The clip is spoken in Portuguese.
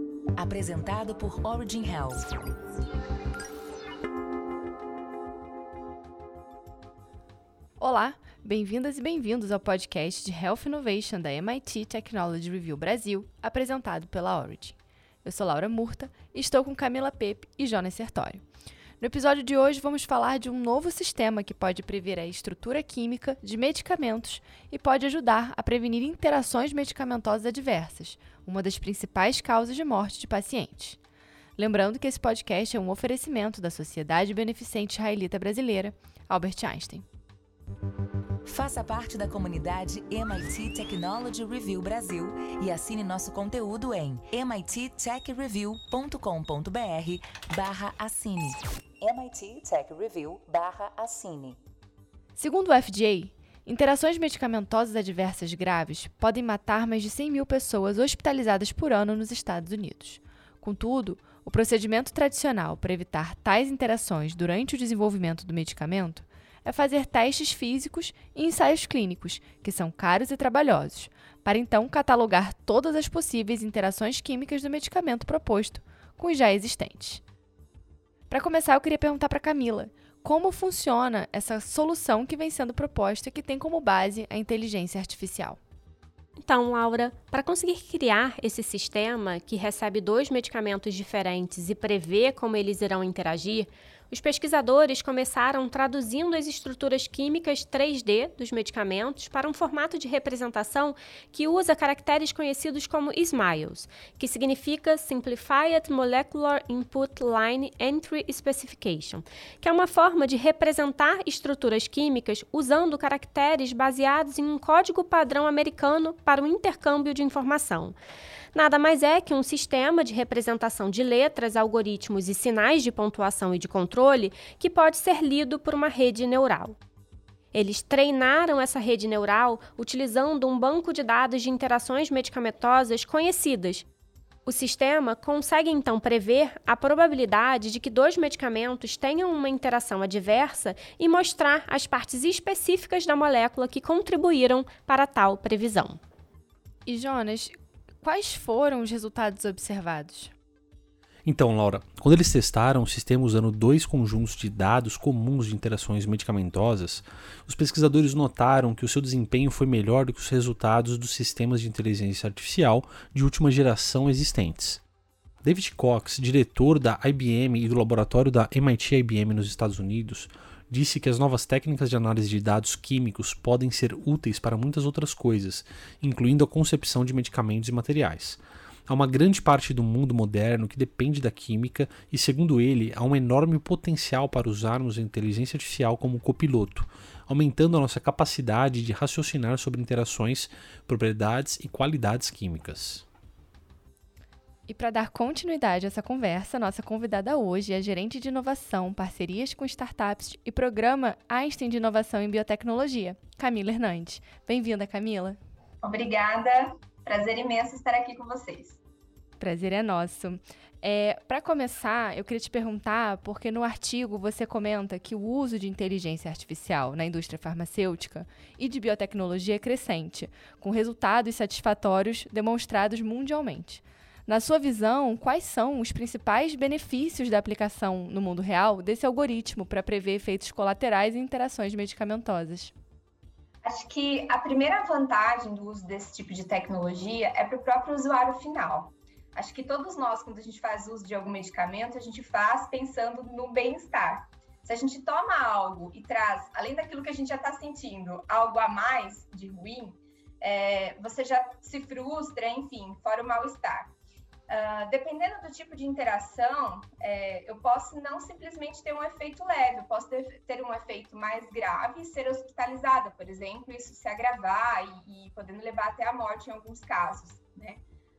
Apresentado por Origin Health. Olá, bem-vindas e bem-vindos ao podcast de Health Innovation da MIT Technology Review Brasil, apresentado pela Origin. Eu sou Laura Murta estou com Camila Pepe e Jonas Sertório. No episódio de hoje, vamos falar de um novo sistema que pode prever a estrutura química de medicamentos e pode ajudar a prevenir interações medicamentosas adversas, uma das principais causas de morte de pacientes. Lembrando que esse podcast é um oferecimento da Sociedade Beneficente Israelita Brasileira, Albert Einstein. Faça parte da comunidade MIT Technology Review Brasil e assine nosso conteúdo em mittechreview.com.br barra assine. MIT Tech Review barra assine. Segundo o FDA, interações medicamentosas adversas graves podem matar mais de 100 mil pessoas hospitalizadas por ano nos Estados Unidos. Contudo, o procedimento tradicional para evitar tais interações durante o desenvolvimento do medicamento é fazer testes físicos e ensaios clínicos, que são caros e trabalhosos, para então catalogar todas as possíveis interações químicas do medicamento proposto com os já existentes. Para começar, eu queria perguntar para Camila como funciona essa solução que vem sendo proposta que tem como base a inteligência artificial. Então, Laura, para conseguir criar esse sistema que recebe dois medicamentos diferentes e prevê como eles irão interagir, os pesquisadores começaram traduzindo as estruturas químicas 3D dos medicamentos para um formato de representação que usa caracteres conhecidos como SMILES, que significa Simplified Molecular Input Line Entry Specification, que é uma forma de representar estruturas químicas usando caracteres baseados em um código padrão americano para o intercâmbio de informação nada mais é que um sistema de representação de letras, algoritmos e sinais de pontuação e de controle que pode ser lido por uma rede neural. Eles treinaram essa rede neural utilizando um banco de dados de interações medicamentosas conhecidas. O sistema consegue então prever a probabilidade de que dois medicamentos tenham uma interação adversa e mostrar as partes específicas da molécula que contribuíram para tal previsão. E Jonas, Quais foram os resultados observados? Então, Laura, quando eles testaram o sistema usando dois conjuntos de dados comuns de interações medicamentosas, os pesquisadores notaram que o seu desempenho foi melhor do que os resultados dos sistemas de inteligência artificial de última geração existentes. David Cox, diretor da IBM e do laboratório da MIT IBM nos Estados Unidos, disse que as novas técnicas de análise de dados químicos podem ser úteis para muitas outras coisas, incluindo a concepção de medicamentos e materiais. Há uma grande parte do mundo moderno que depende da química e, segundo ele, há um enorme potencial para usarmos a inteligência artificial como copiloto, aumentando a nossa capacidade de raciocinar sobre interações, propriedades e qualidades químicas. E para dar continuidade a essa conversa, nossa convidada hoje é gerente de inovação, parcerias com startups e programa Einstein de Inovação em Biotecnologia, Camila Hernandes. Bem-vinda, Camila. Obrigada. Prazer imenso estar aqui com vocês. Prazer é nosso. É, para começar, eu queria te perguntar, porque no artigo você comenta que o uso de inteligência artificial na indústria farmacêutica e de biotecnologia é crescente, com resultados satisfatórios demonstrados mundialmente. Na sua visão, quais são os principais benefícios da aplicação no mundo real desse algoritmo para prever efeitos colaterais e interações medicamentosas? Acho que a primeira vantagem do uso desse tipo de tecnologia é para o próprio usuário final. Acho que todos nós, quando a gente faz uso de algum medicamento, a gente faz pensando no bem-estar. Se a gente toma algo e traz, além daquilo que a gente já está sentindo, algo a mais de ruim, é, você já se frustra, enfim, fora o mal-estar. Uh, dependendo do tipo de interação, é, eu posso não simplesmente ter um efeito leve, eu posso ter, ter, um efeito mais grave e ser hospitalizada, por exemplo, isso se agravar e, e podendo levar até a morte em alguns casos, né?